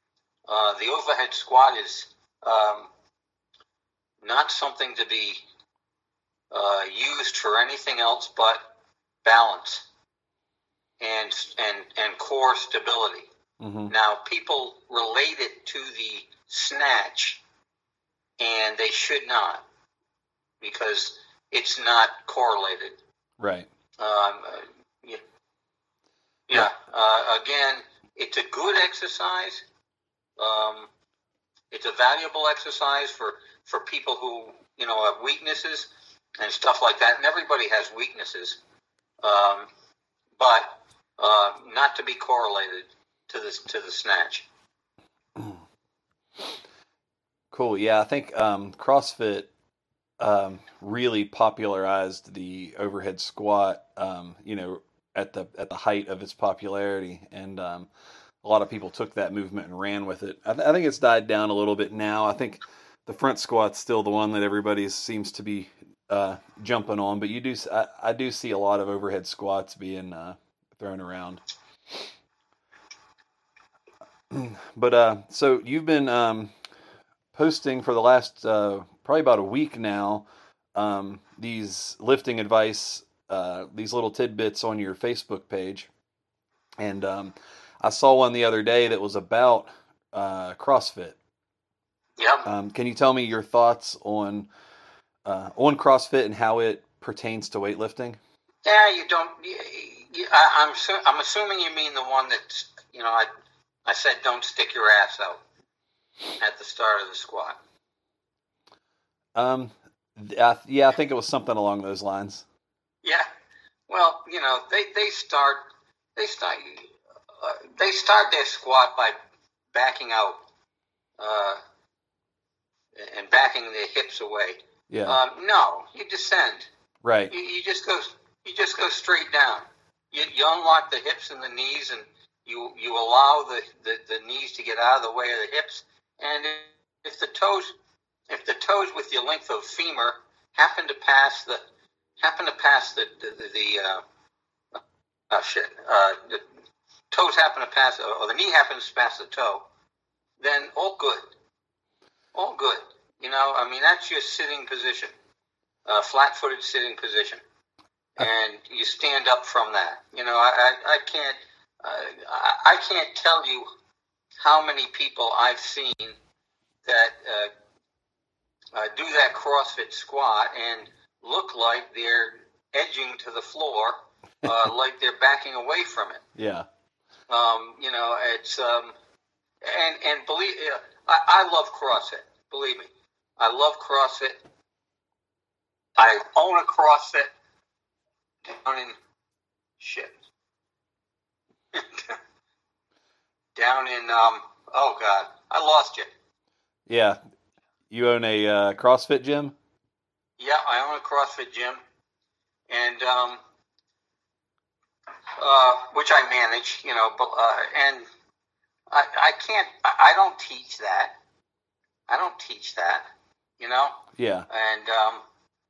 Uh, the overhead squat is um, not something to be uh, used for anything else but balance and and and core stability. Mm-hmm. Now, people relate it to the snatch, and they should not, because it's not correlated. Right. Um, uh, yeah, yeah. Uh, again, it's a good exercise. Um, it's a valuable exercise for for people who you know have weaknesses and stuff like that. And everybody has weaknesses, um, but uh, not to be correlated to this to the snatch. Cool. Yeah, I think um, CrossFit um, really popularized the overhead squat. Um, you know, at the at the height of its popularity, and um, a lot of people took that movement and ran with it. I, th- I think it's died down a little bit now. I think the front squat's still the one that everybody seems to be uh, jumping on, but you do I do see a lot of overhead squats being uh, thrown around. But uh, so you've been um, posting for the last uh, probably about a week now um, these lifting advice, uh, these little tidbits on your Facebook page, and um, I saw one the other day that was about uh, CrossFit. Yep. Um, can you tell me your thoughts on uh, on CrossFit and how it pertains to weightlifting? Yeah, you don't. You, I, I'm su- I'm assuming you mean the one that you know. I I said don't stick your ass out at the start of the squat. Um, I, yeah, I think it was something along those lines. Yeah. Well, you know they they start they start uh, they start their squat by backing out uh, and backing their hips away. Yeah, Um, no, you descend. right. You, you just go you just go straight down. You, you unlock the hips and the knees, and you you allow the, the, the knees to get out of the way of the hips. And if the toes if the toes with your length of femur happen to pass the happen to pass the the, the, the uh, oh shit uh, the toes happen to pass or the knee happens to pass the toe, then all good, all good. You know, I mean that's your sitting position, uh, flat-footed sitting position, and you stand up from that. You know, I I, I can't uh, I, I can't tell you how many people I've seen that uh, uh, do that CrossFit squat and look like they're edging to the floor, uh, like they're backing away from it. Yeah, Um, you know, it's um, and and believe uh, I, I love CrossFit. Believe me, I love CrossFit. I own a CrossFit down in shit. down in um. Oh God, I lost you. yeah. You own a uh, CrossFit gym? Yeah, I own a CrossFit gym, and um, uh, which I manage, you know, but, uh, and I, I can't, I I don't teach that. I don't teach that, you know, Yeah, and um,